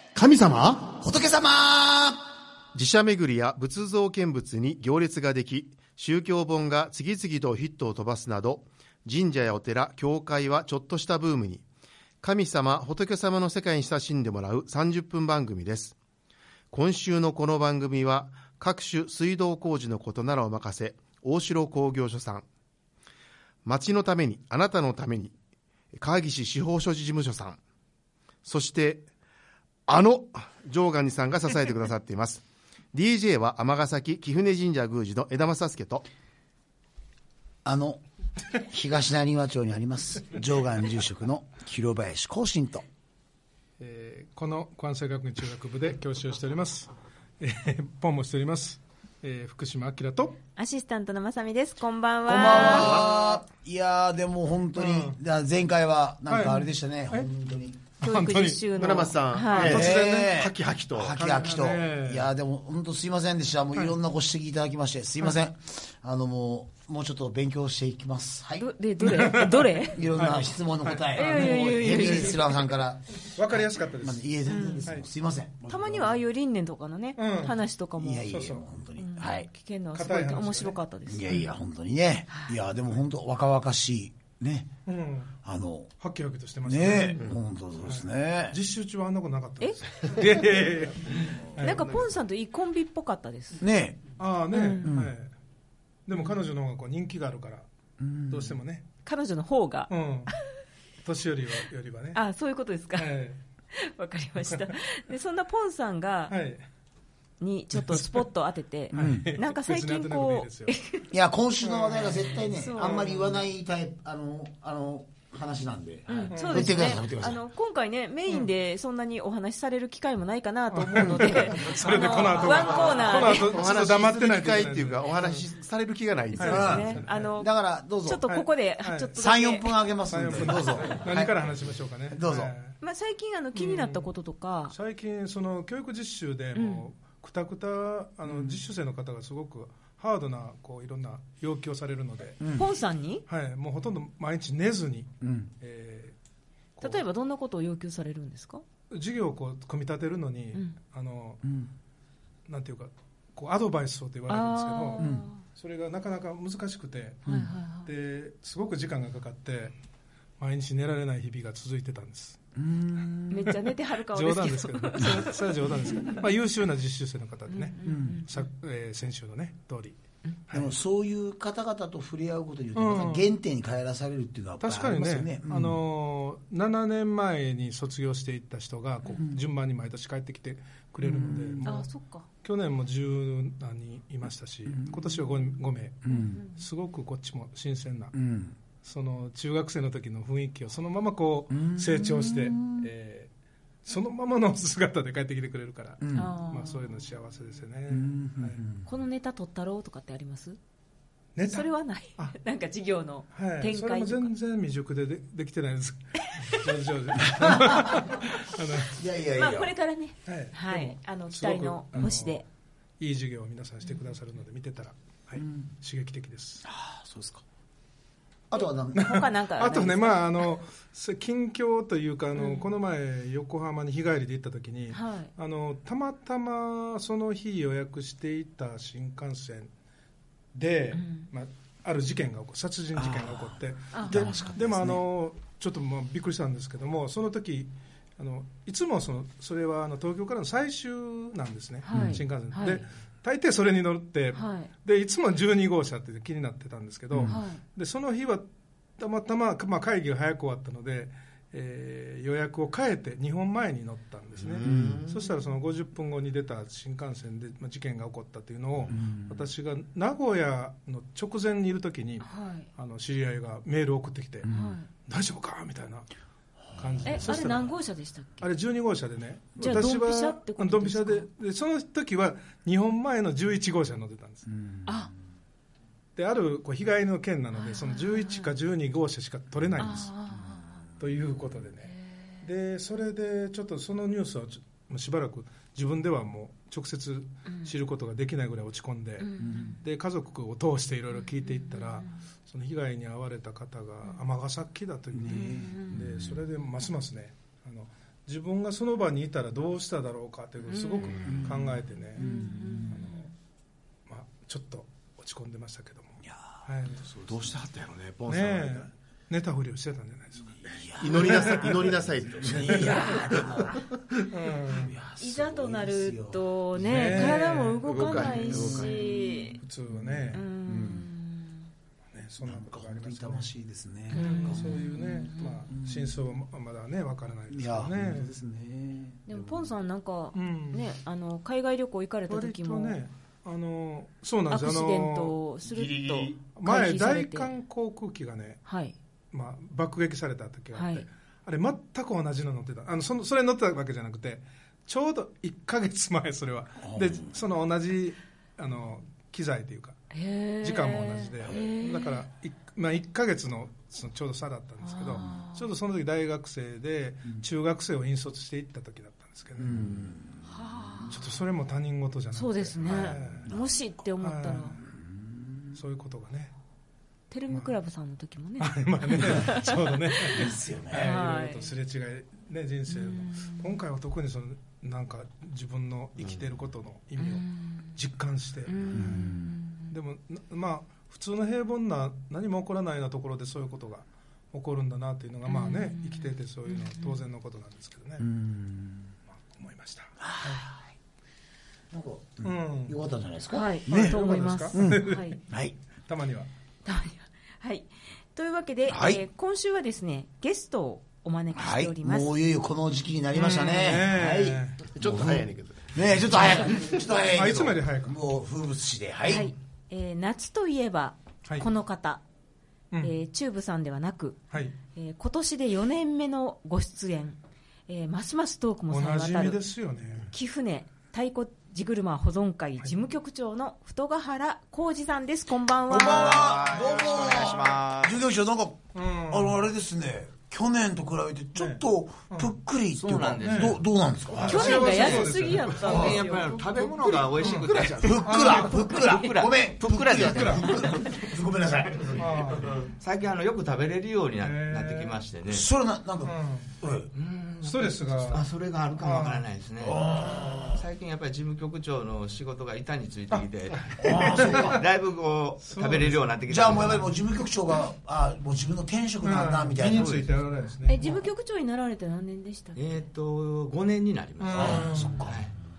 神様仏様寺社巡りや仏像見物に行列ができ宗教本が次々とヒットを飛ばすなど神社やお寺教会はちょっとしたブームに神様仏様の世界に親しんでもらう30分番組です今週のこの番組は各種水道工事のことならお任せ大城工業所さん町のためにあなたのために川岸司法書士事務所さんそしてあのジョーガニさんが支えてくださっています DJ は尼崎貴船神社宮司の枝正助とあの、東成庭町にあります、上岸住職の広林光信と、えーこの関西学院中学部で教師をしております、えー、ポンもしております、えー、福島明とアシスタントのまさみです。こんばんは。こんばんはいやー、でも本当に、うだから前回はなんかあれでしたね、本当に。教育実習の。村松さん、はえい。え突然ねハキハキとはきはきと。体がねいやー、でも本当すいませんでした。もういろんなご指摘いただきまして、すいません。あの、もう、もうちょっと勉強していきます。はい。ど、で、どれどれいろんな質問の答え、はいはいもういやいやいやいやヘビースラーさんから、分かりやすかったでますず、いえ、全然ですよ。すいません。たまにはああいう輪廻とかのね、ん話とかもいやい聞やそいうそや、う本当に。はい。けるのはすごい硬い話ね面白かったですい。やいや、本当にね。いや、でも本当、若々しい。ね。うんあの、はっきりはっきりとしてましたね本当そうですね。実習中はあんなことなかったえですいやいやいやなんかポンさんといいコンビっぽかったです。ねああね、はい、でも彼女の方がこう人気があるから、どうしてもね、彼女の方がう。ん、年寄りはよりはね、あ、そういうことですか。えわかりました。で、そんなポンさんがえ、はい、にちょっとスポットを当てて、なんか最別に、な近こうんとなくでいいですよいや、今週の話題が絶対ねそ、うあんまり言わないタイプ、あの、あの、話なんで。はいそうです言ねってください、言ってくださあい。の今回ね、メインでそんなにお話しされる機会もないかなと思うので、それでこの後あワンコーナーでこおの後ちょっ話とし黙っすてるない機とい会けっないていうかお話しされる気がないんですよ、はいねあのだから、どうぞ。ちょっとここで、はいちょっとだけ3、4分あげますんで、どうぞ。何から話しましょうかね、どうぞはいまあ、最近あの気になったこととか、最近その教育実習でもうくたくたあの実習生の方がすごくハードなこういろんな要求をされるので、ポンさんにはい、もうほとんど毎日寝ずに、えこう例えばどんなことを要求されるんですかー授業をこう組み立てるのに、んあのなんていうかこうアドバイスをと言われるんですけど、それがなかなか難しくて、ーはいはいはいですごく時間がかかって毎日寝られない日々が続いてたんです。めっちゃ寝てはる顔で 冗す談けでどすけど、ね、それそれは冗談ですけど、まあ、優秀な実習生の方でね、さえー先週のね、通り、でも、そういう方々と触れ合うことによって、また原点に帰らされるっていうのは、やっ確ぱりかありにますね、よね。うんあのー7年前に卒業していった人がこう、順番に毎年帰ってきてくれるので、もあうーそっか去年も十何人いましたし、今年は 5, 名、すごくこっちも新鮮な、うん。その中学生の時の雰囲気をそのままこう成長して、えーそのままの姿で帰ってきてくれるから、うんあーまあ、そういうの幸せですよね。はいこのネタ取ったろうとかってありますネタそれはないあ なんか授業のはい、展それ開もとか全然未熟ででできてない です。上手上手。あいやいやいまあや。これからねのはい、はいであのす期ごく待の星でもいい授業を皆さんしてくださるので見てたら、はい、刺激的です。あそうですか。あとは何他なんかあとね、ないですまああのそ近況というかあの、この前横浜に日帰りで行った時に、はいあのたまたまその日予約していた新幹線で、まあある事件が起こ殺人事件が起こって。あででもあのちょっとまあびっくりしたんですけどもその時あのいつもそのそれはあの東京からの最終なんですね、はい新幹線、はいで大抵それに乗って、はいでいつも12号車って気になってたんですけど、はでその日はたまたま、まあ、会議が早く終わったので、えー予約を変えて2本前に乗ったんですねそしたらその50分後に出た新幹線で、まあ、事件が起こったというのを私が名古屋の直前にいる時にはいあの知り合いがメールを送ってきて、はい大丈夫かみたいな感じでえそあしれたら何号車でしたっけあれ12号車でねじゃあドンピシャってことですかうんドンピシャででその時は日本前の11号車乗ってたんです、あであるこう被害の件なのでその11か12号車しか取れないんですあということでねでそれでちょっとそのニュースはちょもうしばらく自分ではもう直接知ることができないぐらい落ち込んで、で家族を通していろいろ聞いていったら、その被害に遭われた方が尼崎だという、でそれでますますねあの自分がその場にいたらどうしただろうかっていうことをすごく考えてね、あのまあ、ちょっと落ち込んでましたけども、はい、どうしてはったやろねポンさんはねえ寝たふりをしてたんじゃないですか、祈りなさい祈りなさいっていやーでもうんいざとなるとねねえ体も動かな動かいなし普通はね,、うんねそんなことがあり本当まにした痛まねしいですね。んそういうね、まあ、真相はままだねわからないでいすや、よね本当ですね。でもポンさんなんかうんねあの海外旅行行かれた割時ともねあのそうなんアですよクあシデンのトをするギリギとリ前回避され大て韓航空機がね、はいまあ、爆撃された時があって、はいあれ全く同じの乗ってたあのそのそれに乗ってたわけじゃなくてちょうど1か月前それはでその同じあの機材というかへえ時間も同じで、へえだからい、まあ、1か月のそのちょうど差だったんですけどあーちょうどその時大学生で中学生を引率していった時だったんですけど、はあちょっとそれも他人事じゃなくてそうですねはいもしって思ったらはいそういうことがね テルミクラブさんの時もねまあねちょうどねですよね。はいはいいろいろとすれ違い、ね、人生の今回は特にそのなんか自分の生きてることの意味を実感して、うんでもなまあ普通の平凡な何も起こらないようなところでそういうことが起こるんだなっていうのがまあね生きててそういうのは当然のことなんですけどね、うん。まあ、思いました、なんか、うよん、かったんじゃないですか。はいねと思いますよかったはいはい。たまには はい。というわけで、はいえー今週はですね、ゲストをお招きしはていお。ります。もういよいよこの時期になりましたね。うんねえはい。ちょっと早いねんけどねえ、ちょっと早く。ちょっと早いけど。あいつもより早いかもう風物詩で。ははいい。えー夏といえば、はいこの方、うんえーチューブさんではなく、はいえー今年で4年目のご出演、えーますますトークもおさなえじ渡みるで、すよね貴船太鼓地車保存会事務局長の太ヶ原浩二さんです。こんばんこは。んばんは。どうも。お願いしますす。授業長、なんか、うんあの、あれですね。去年と比べて、ちょっと、ぷっくりっていうか、そうなんですどうどうなんですか去年が安すぎやったんですよやっ。ぱり食べ物が美味しくて、ふっくら、ふっくら。ふっくらごめん。ふっくらふっくら。ふっくらごめんなさい。あ最近あのよく食べれるようになへーなってきましてね。それな、なんか、あはいうんストレスあがそれがあるかもわからないですね。最近やっぱり事務局長の仕事が板についてきて、だいぶこう食べれるようになってきた。じゃあもうやっぱりもう事務局長が、あもう自分の転職なんだ、みたい身なに。ついてやらないですねえ、事務局長になられて何年でしたっけえっと5年になりました。あーそっかはい